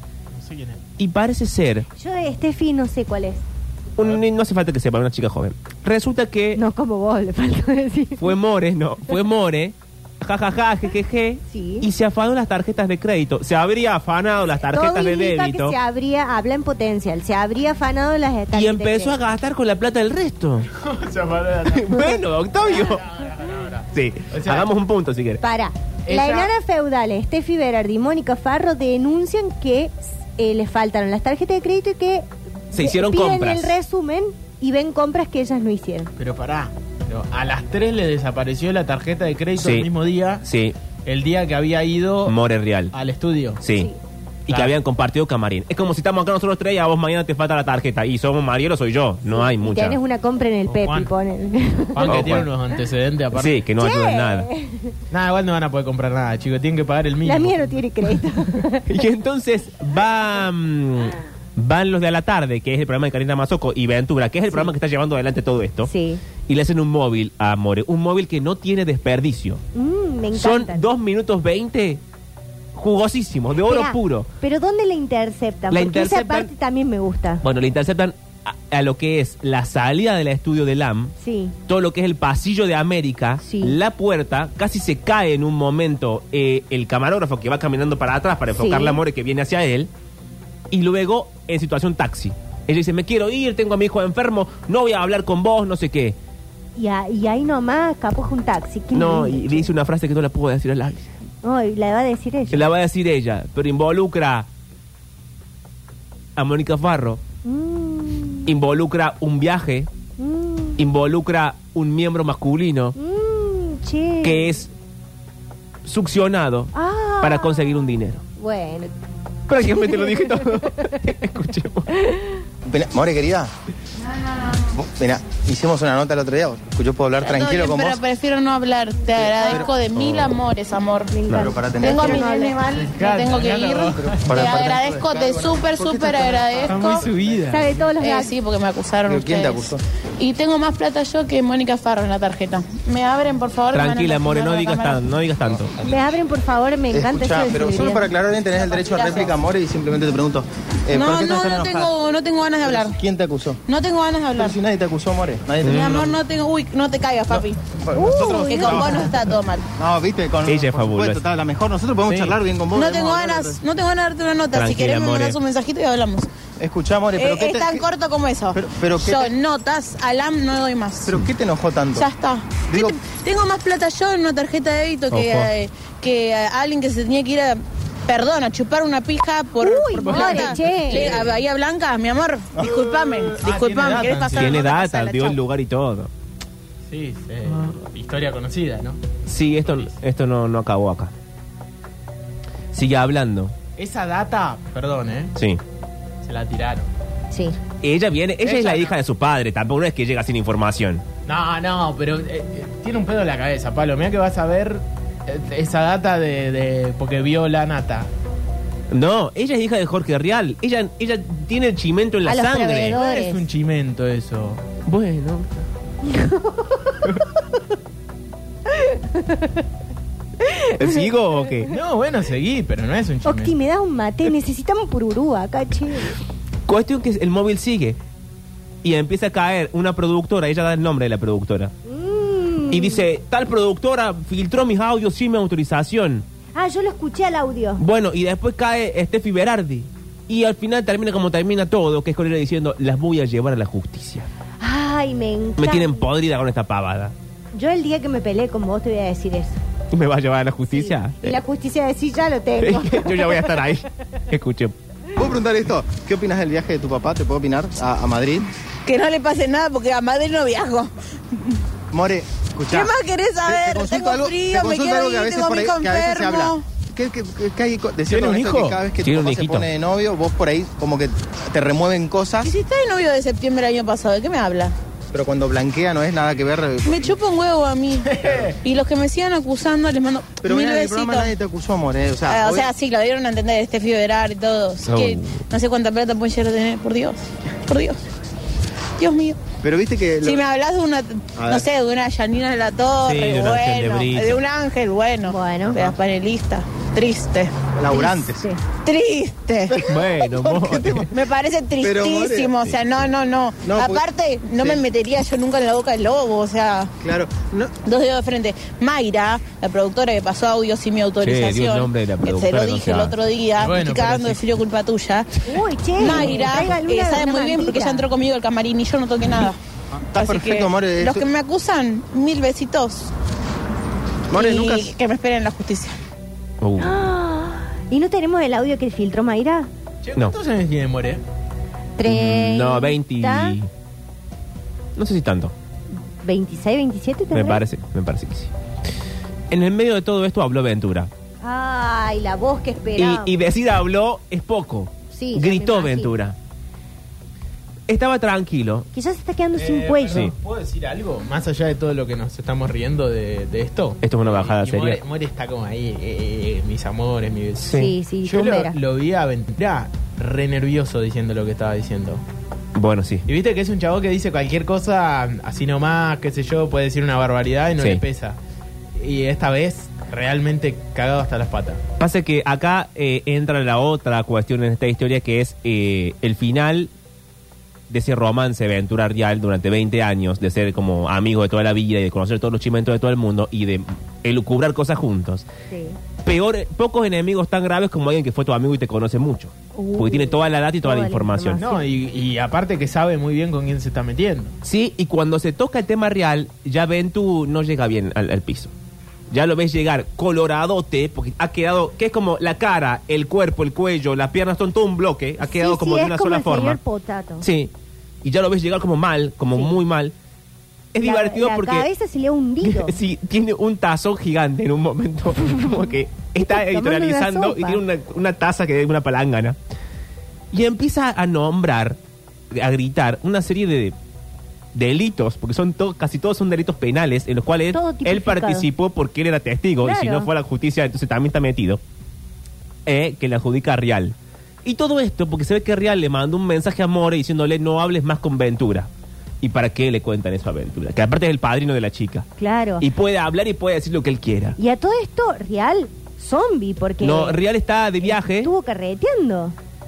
No sé quién es. Y parece ser, Yo de Steffi no sé cuál es. un- no hace falta que sepa, una chica joven. Resulta que No como vos, le faltó decir. Eh. Fue More, no, fue More. Ja, ja, ja, je, je, je. Sí. Y se afanó las tarjetas de crédito. Se habría afanado las tarjetas Todo de indica débito. que se habría, habla en potencial, se habría afanado las tarjetas Y de empezó a crédito. gastar con la plata del resto. Se afanó la tarjeta. bueno, Octavio. Sí, O sea, hagamos un punto si quieres. Para. La Ella- enana feudal, Steffi Berardi y Mónica Farro denuncian que eh, les faltaron las tarjetas de crédito y que Se hicieron piden compras. el resumen y ven compras que ellas no hicieron. Pero pará. pero a las 3 le desapareció la tarjeta de crédito Sí. el mismo día. Sí, El día que había ido More Real. al estudio. Sí. Sí. Y que Claro. habían compartido camarín. Es como si estamos acá nosotros tres y a vos mañana te falta la tarjeta. Y somos Marielo, soy yo. No hay Y mucha. tenés una compra en el O Pepi, Juan. ponen. Juan que Oh, tiene Juan. unos antecedentes aparte. Sí, que no ayuda en nada. Nada, igual no van a poder comprar nada, chicos. Tienen que pagar el mínimo. La mía no tiene crédito. Y entonces va, mm, van los de a la tarde, que es el programa de Karina Mazoco, y Ventura, que es el programa que está llevando adelante todo esto. sí. Y le hacen un móvil a More, un móvil que no tiene desperdicio. Mm, me Son encanta. dos minutos 20 jugosísimos, de oro Esperá, puro. Pero ¿dónde la interceptan? La Porque esa interceptan- parte también me gusta. Bueno, le interceptan a, a lo que es la salida del estudio de LAM, Sí. todo lo que es el pasillo de América, Sí. la puerta, casi se cae en un momento eh, el camarógrafo que va caminando para atrás para enfocar Sí. la More que viene hacia él, y luego en situación taxi. Ella dice, me quiero ir, tengo a mi hijo enfermo, no voy a hablar con vos, no sé qué. Y, a- y ahí nomás capó un taxi. Qué No, lindo, y che. dice una frase que no la puedo decir al aire. Ay, la va a decir ella. Que la va a decir ella, pero involucra a Mónica Farro, Mm, involucra un viaje, mm, involucra un miembro masculino mm, che. que es succionado Ah. para conseguir un dinero. Bueno, Prácticamente lo dije todo. Escuchemos. Mira, More, querida. Mira, hicimos una nota el otro día. Yo puedo hablar tranquilo Todo con bien, vos. Oh. Pero prefiero no hablar. Te agradezco de mil amores, amor. Claro, para tener. Tengo a mi no hablar. nene mal, me Claro, tengo que claro. ir. Pero para- Te para- agradezco, te súper, súper Está muy agradezco. subida. sabe todos los Eh, datos. sí, porque me acusaron ¿Pero quién te ustedes. acusó? Y tengo más plata yo que Mónica Farro en la tarjeta. ¿Me abren, por favor? que van a Tranquila, More, no lastimar la digas, cámara. tan- Ah, no digas tanto. Me abren, por favor, me encanta Escuchá, eso de pero solo seguridad. para aclarar bien, tenés el derecho a réplica, More, y simplemente te pregunto. eh, ¿por No, qué estás no, tan no enojada? tengo, no tengo ganas de hablar. ¿Quién te acusó? No tengo ganas de hablar. Pero si nadie te acusó, More. Nadie te Mi acusó. amor, no tengo... Uy, no te caigas, papi. Nosotros- Que con vos no está todo mal. No, viste, con Ella es por supuesto, fabulosa. está la mejor. Nosotros podemos Sí. charlar bien con vos. No podemos tengo hablar ganas, no tengo ganas de darte una nota. Tranquila, si querés me amore. mandás un mensajito y hablamos. de- Escuchá, More, pero Eh, ¿qué es te- tan qué- corto como eso. Pero- pero ¿qué yo, te- notas, alam, no doy más. pero ¿qué te enojó tanto? ya está. ¿Qué Digo- te- tengo más plata yo en una tarjeta de débito que, Ojo. eh, que eh, alguien que se tenía que ir a... Perdón, a chupar una pija por... Uy, por madre, che. Le- a Bahía Blanca, mi amor, discúlpame, discúlpame, tiene ¿querés data, pasar? a Tiene otra data, pasala, dio el chau. lugar y todo. Sí, sí. Historia conocida, ¿no? Sí, esto, esto no, no acabó acá. Sigue hablando. Esa data, perdón, ¿eh? Sí. Se la tiraron. Sí. Ella viene, ella, es Ella la no. hija de su padre, tampoco es que llega sin información. No, no, pero eh, eh, tiene un pedo en la cabeza, Pablo. Mira que vas a ver eh, esa data de, de- porque vio la nata. No, ella es hija de Jorge Real. Ella, ella tiene el chimento en la A los sangre. proveedores. No es un chimento eso. Bueno. ¿Sigo o qué? No, bueno, seguí, pero no es un chimento. Octi, me das un mate. Necesitamos pururú acá, che. Cuestión que el móvil sigue. Y empieza a caer una productora, ella da el nombre de la productora. Mm. Y dice, tal productora filtró mis audios sin mi autorización. Ah, yo lo escuché al audio. Bueno, y después cae Steffi Berardi. Y al final termina como termina todo, que es con ella diciendo, las voy a llevar a la justicia. Ay, me encanta. Me tienen podrida con esta pavada. Yo el día que me peleé con vos te voy a decir eso. ¿Y me va a llevar a la justicia? Y la justicia va a decir, ya lo tengo. Yo ya voy a estar ahí. Escuché. ¿Puedo preguntar esto? ¿Qué opinas del viaje de tu papá? ¿Te puedo opinar a, a Madrid? Que no le pase nada porque a Madrid no viajo. More, escuchá. ¿Qué más querés saber? consulto Tengo algo- frío, te me consulto quiero algo que ir, a veces tengo por mi ahí- hijo que a veces se habla. enfermo. ¿Qué, qué- qué- qué hay co- de ¿Tiene cierto un con esto? hijo? Que cada vez que Tiene tu un papá se hijito. pone de novio, vos por ahí como que te remueven cosas, Y si está de novio de septiembre del año pasado, ¿de qué me habla? pero cuando blanquea no es nada que ver. eh, Me chupa un huevo a mí. y los que me sigan acusando les mando Pero mil mira, en el besitos. programa nadie te acusó, amor. eh, O sea, Ah, o hoy- sea, sí, lo dieron a entender este Fioderar y todos. Que No. no sé cuánta plata pueden llegar a tener, por Dios. Por Dios. Dios mío. pero viste que... lo- Si me hablas de una, A no ver. sé, de una Janina de la Torre, Sí, de un ángel de bueno, brillo. de un ángel, bueno, Bueno. de las panelistas, triste, Laburantes. Sí. triste. Bueno, amor. Me parece Pero, tristísimo, o sea, no, no, no. No, pues- Aparte, no me Sí. metería yo nunca en la boca del lobo, o sea, Claro. No, dos dedos de frente. Mayra, la productora que pasó audio sin mi autorización, Sí, di un nombre de la que productora, se no lo dije sea- el otro día, Y bueno, estoy pero cagando de sí. frío culpa tuya. Uy, che. Mayra traigan una- eh, sabe una muy bien mantita. porque ella entró conmigo al camarín y yo no toqué nada. Ah, está Así perfecto, que, amor. eh, Los eso- que me acusan, mil besitos. More, y nunca... que me esperen la justicia. Uh, Ah, ¿Y no tenemos el audio que filtró Mayra? Che, No. ¿Cuántos años tiene More? Treinta, No, 20. No sé si tanto. 26, 27 Me tendrá. parece, me parece que sí. En el medio de todo esto habló Ventura. Ay, la voz que Y, esperaba. y decir habló es poco. Sí, ya me Gritó imagino. Ventura. Estaba tranquilo. Quizás se está quedando Eh, sin cuello. Sí. ¿Puedo decir algo? Más allá de todo lo que nos estamos riendo de, de esto. Esto es una bajada Y- y More- seria. More está como ahí, eh, eh, mis amores, mi Sí, sí, Yo lo, tumbera. lo vi a Ventura re nervioso diciendo lo que estaba diciendo. Bueno, sí. Y viste que es un chavo que dice cualquier cosa así nomás, qué sé yo, puede decir una barbaridad y no Sí. le pesa. Y esta vez realmente cagado hasta las patas. Pasa que acá eh, entra la otra cuestión en esta historia que es eh, el final de ese romance Ventura Rial durante 20 años, de ser como amigo de toda la vida y de conocer todos los chimentos de todo el mundo y de elucubrar cosas juntos. Sí. Peor, pocos enemigos tan graves como alguien que fue tu amigo y te conoce mucho. porque tiene toda la data y toda, la información. Ah, No, y, y aparte que sabe muy bien con quién se está metiendo. Sí, y cuando se toca el tema real, ya Ventu no llega bien al, al piso. Ya lo ves llegar coloradote, porque ha quedado, que es como la cara, el cuerpo, el cuello, las piernas, son todo un bloque, ha quedado Sí, sí, como de es una como sola el forma. señor Potato. Sí, y ya lo ves llegar como mal, como muy mal. Es La- divertido la porque... cabeza se le ha hundido. Sí, tiene un tazón gigante en un momento, como que está Tomando una editorializando y sopa. tiene una, una taza que es una palangana. Y empieza a nombrar, a gritar, una serie de delitos, porque son to- casi todos son delitos penales, en los cuales Todo él tipificado. participó porque él era testigo, y si Claro. no fue a la justicia, entonces también está metido, eh, que le adjudica a Real. Y todo esto porque se ve que Real le mandó un mensaje a More diciéndole no hables más con Ventura. ¿Y para qué le cuentan eso a Ventura? Que aparte es el padrino de la chica. Claro. Y puede hablar y puede decir lo que él quiera. Y a todo esto, Real, zombie, porque No, Real está de viaje. estuvo carreteando.